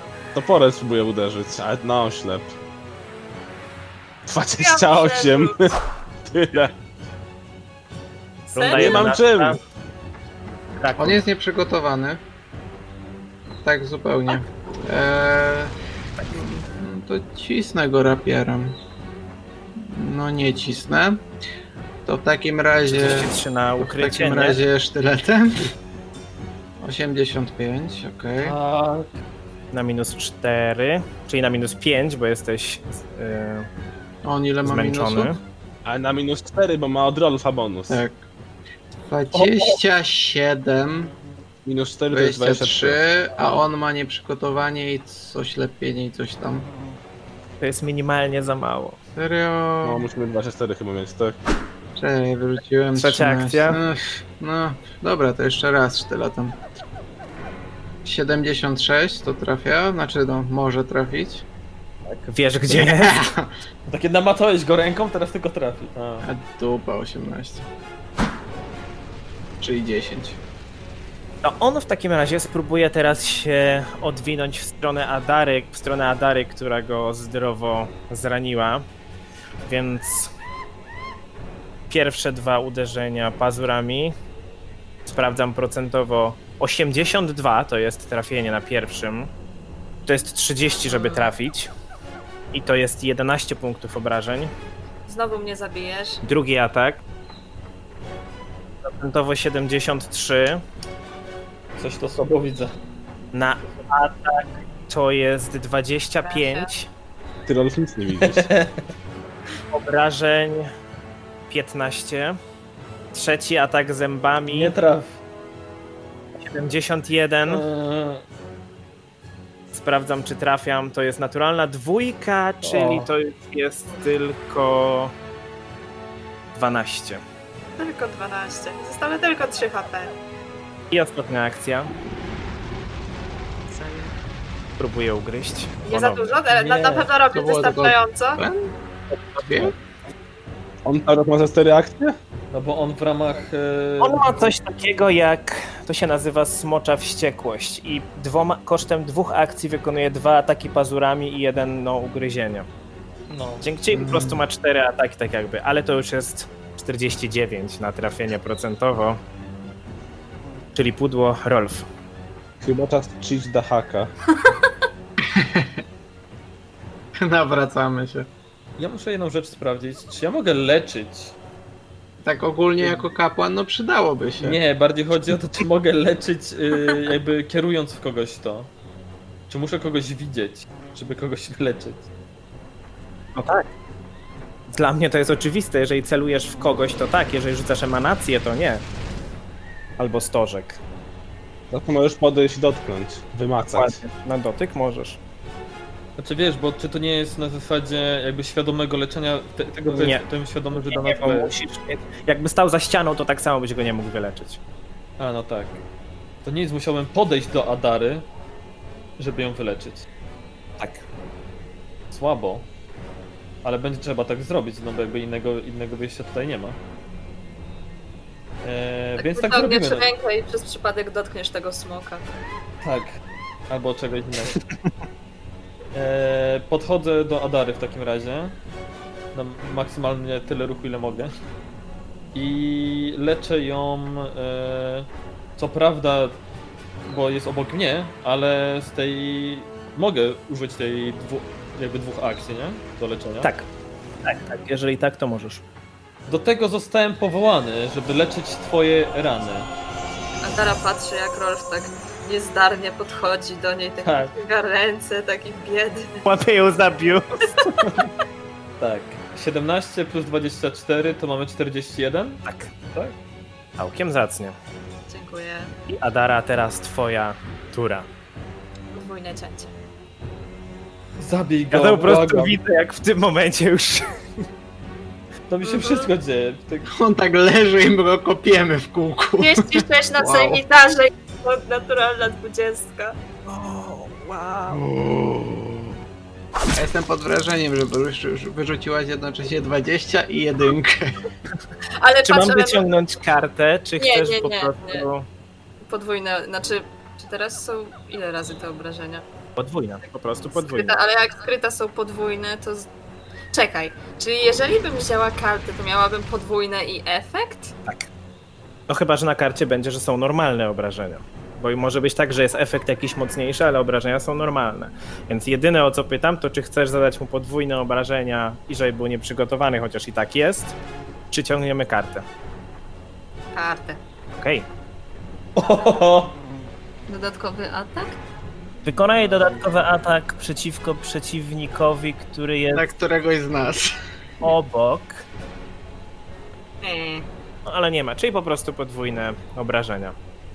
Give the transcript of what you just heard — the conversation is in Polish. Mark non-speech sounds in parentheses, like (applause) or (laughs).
Toporem spróbuję uderzyć, ale na oślep. 28. (laughs) Tyle. Serio? Nie mam czym. Tak, On jest nieprzygotowany. Tak zupełnie. Eee, no to cisnę go rapierem. No nie cisnę. To w takim razie. 33 na W ukrycie, takim nie? razie sztyletem. 85, okej. A, na minus 4, czyli na minus 5, bo jesteś e, On ile ma zmęczony. minusów? Ale na minus 4, bo ma od Rolfa bonus. Tak. 27, Minus 4 to jest 23. 23, a on ma nieprzygotowanie i coś lepienie i coś tam. To jest minimalnie za mało. Serio? No, musimy 24 chyba mieć, tak? Czekaj, wyrzuciłem Trzecia 13. akcja. Ech, No, dobra, to jeszcze raz sztyletem. 76 to trafia, znaczy no, może trafić. Tak, Wiesz gdzie jest? tak kiedy namacałeś go ręką, teraz tylko trafi. A. A dupa 18. Czyli 10. No on w takim razie spróbuje teraz się odwinąć w stronę Adary, w stronę Adary, która go zdrowo zraniła. Więc pierwsze dwa uderzenia pazurami. Sprawdzam procentowo 82 to jest trafienie na pierwszym. To jest 30, żeby trafić. I to jest 11 punktów obrażeń. Znowu mnie zabijesz. Drugi atak. Procentowo 73. Coś to słabo widzę. Na atak to jest 25. Ty Rolf nic nie widzisz. Obrażeń 15. Trzeci atak zębami Nie traf. 71. Eee, Sprawdzam, czy trafiam. To jest naturalna dwójka, czyli O. to jest tylko 12. Tylko 12. Zostały tylko 3 HP. I ostatnia akcja. Próbuję ugryźć. Nie za Ponownie. dużo, ale na, na Nie, pewno to robię było tylko- wystarczająco. Dwie? (laughs) On teraz ma za 4 akcje? no bo on w ramach... e, On ma coś takiego jak, to się nazywa smocza wściekłość i dwoma, kosztem dwóch akcji wykonuje dwa ataki pazurami i jeden no, ugryzienie. No. Dzięki czemu po prostu ma cztery ataki tak jakby, ale to już jest 49 na trafienie procentowo. Czyli pudło Rolf. Chyba czas cheat da haka. Nawracamy się. Ja muszę jedną rzecz sprawdzić. Czy ja mogę leczyć? Tak ogólnie jako kapłan, no przydałoby Tak. się. Nie, bardziej chodzi o to, czy mogę leczyć y, jakby kierując w kogoś to. Czy muszę kogoś widzieć, żeby kogoś leczyć? No tak. Dla mnie to jest oczywiste, jeżeli celujesz w kogoś to tak, jeżeli rzucasz emanację to nie. Albo stożek. Za No to możesz podejść i dotknąć. Wymacać. Ładnie. Na dotyk możesz. Znaczy wiesz, bo czy to nie jest na zasadzie jakby świadomego leczenia te, tego, to Nie. jest, to jest świadome, że Nie, dana nie, bo musisz, jakby stał za ścianą, to tak samo byś go nie mógł wyleczyć. A no tak. To nic, musiałbym podejść do Adary, żeby ją wyleczyć. Tak. Słabo. Ale będzie trzeba tak zrobić, no bo jakby innego, innego wyjścia tutaj nie ma. E, więc tak Wyciągniesz zrobimy. no. rękę i przez przypadek dotkniesz tego smoka. Tak. Albo czegoś innego. E, podchodzę do Adary w takim razie. Na maksymalnie tyle ruchu, ile mogę. I leczę ją. E, co prawda, bo jest obok mnie, ale z tej. Mogę użyć tej dwu, jakby dwóch akcji, nie? Do leczenia. Tak. Tak, tak. Jeżeli tak, to możesz. Do tego zostałem powołany, żeby leczyć twoje rany. Adara patrzy, jak Rolf tak niezdarnie podchodzi do niej, tak Tak. wyciąga ręce, taki biedny. Łapie ją za biust. Tak. 17 plus 24 to mamy 41. Tak. Tak? Całkiem zacnie. Dziękuję. I Adara, teraz twoja tura. Podwójne cięcie. Zabij go. Ja to po prostu błagam. widzę, jak w tym momencie już (laughs) To mi się wszystko dzieje. Tak, On tak leży i my go kopiemy w kółku. 206 na Wow. celitarze i to naturalna 20. Ja jestem pod wrażeniem, że wyrzu- wyrzuciłaś jednocześnie 20 i jedynkę. (laughs) Ale Czy mam patrz, ale wyciągnąć kartę, czy Nie, chcesz nie, po nie, prostu. podwójne, znaczy, czy teraz są ile razy te obrażenia? Podwójna, po prostu podwójna. Skryta, ale jak skryta są podwójne, to... Z... Czekaj, czyli jeżeli bym wzięła kartę, to miałabym podwójne i efekt? No chyba, że na karcie będzie, że są normalne obrażenia. Bo i może być tak, że jest efekt jakiś mocniejszy, ale obrażenia są normalne. Więc jedyne o co pytam, to czy chcesz zadać mu podwójne obrażenia i żeby był nieprzygotowany, chociaż i tak jest, czy ciągniemy kartę. Kartę. Okej. Ohoho. Dodatkowy atak? Wykonaj dodatkowy atak przeciwko przeciwnikowi, który jest Na któregoś z nas. obok, Nie. no ale nie ma, czyli po prostu podwójne obrażenia.